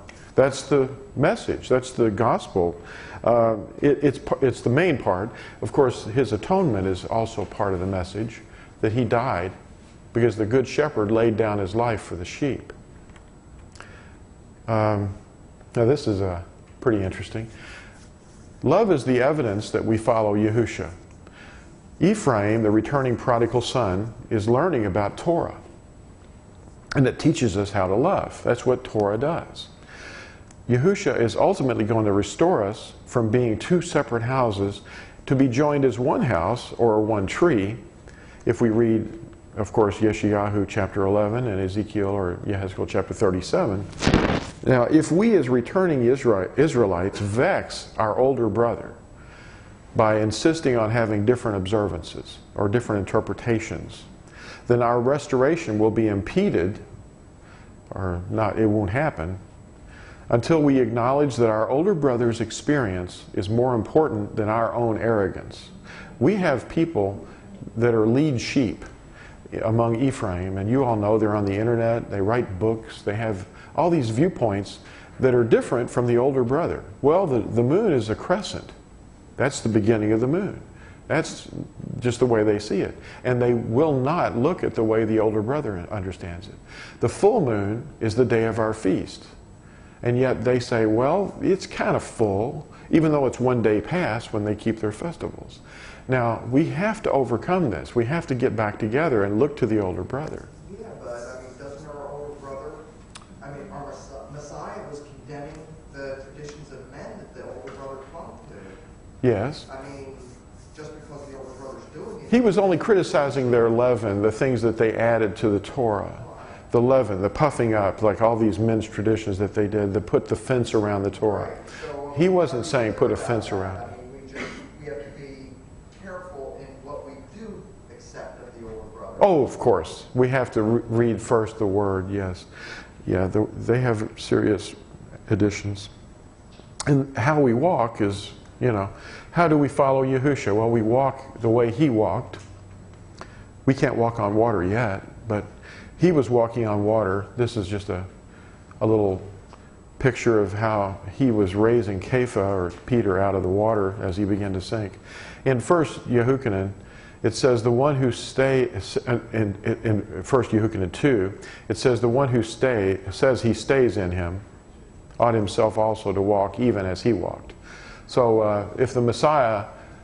That's the message. That's the gospel. Uh, it, it's, it's the main part. Of course, his atonement is also part of the message that he died because the good shepherd laid down his life for the sheep. Um, now, this is uh, pretty interesting. Love is the evidence that we follow Yahusha. Ephraim, the returning prodigal son, is learning about Torah. And it teaches us how to love. That's what Torah does. Yahusha is ultimately going to restore us from being two separate houses to be joined as one house or one tree if we read, of course, Yeshayahu chapter 11 and Ezekiel or Yehezkel chapter 37. Now, if we as returning Israelites vex our older brother by insisting on having different observances or different interpretations, then our restoration will be impeded, or not, it won't happen, until we acknowledge that our older brother's experience is more important than our own arrogance. We have people that are lead sheep among Ephraim, and you all know they're on the internet, they write books, they have all these viewpoints that are different from the older brother. Well, the, the moon is a crescent. That's the beginning of the moon. That's just the way they see it. And they will not look at the way the older brother understands it. The full moon is the day of our feast. And yet they say, well, it's kind of full, even though it's one day past when they keep their festivals. Now, we have to overcome this. We have to get back together and look to the older brother. Yeah, but I mean, doesn't our older brother, I mean, our Mess- Messiah was condemning the traditions of men that the older brother clung to. Yes. I mean, just because the older brother's doing it. He was only criticizing their leaven, the things that they added to the Torah. The leaven, the puffing up, like all these men's traditions that they did, that put the fence around the Torah. Right, so, um, He wasn't saying put a fence around I it. mean, we just, we have to be careful in what we do accept of the older brother. Oh, of course. We have to re- read first the word, yes. Yeah, the, they have serious additions. And how we walk is, you know, how do we follow Yahusha? Well, we walk the way he walked. We can't walk on water yet, but he was walking on water. This is just a, a little picture of how he was raising Kepha or Peter out of the water as he began to sink. In First Yehukanan, it says the one who stay in, in, in First Yehukanan two, it says the one who stay says he stays in him ought himself also to walk even as he walked. So uh, if the Messiah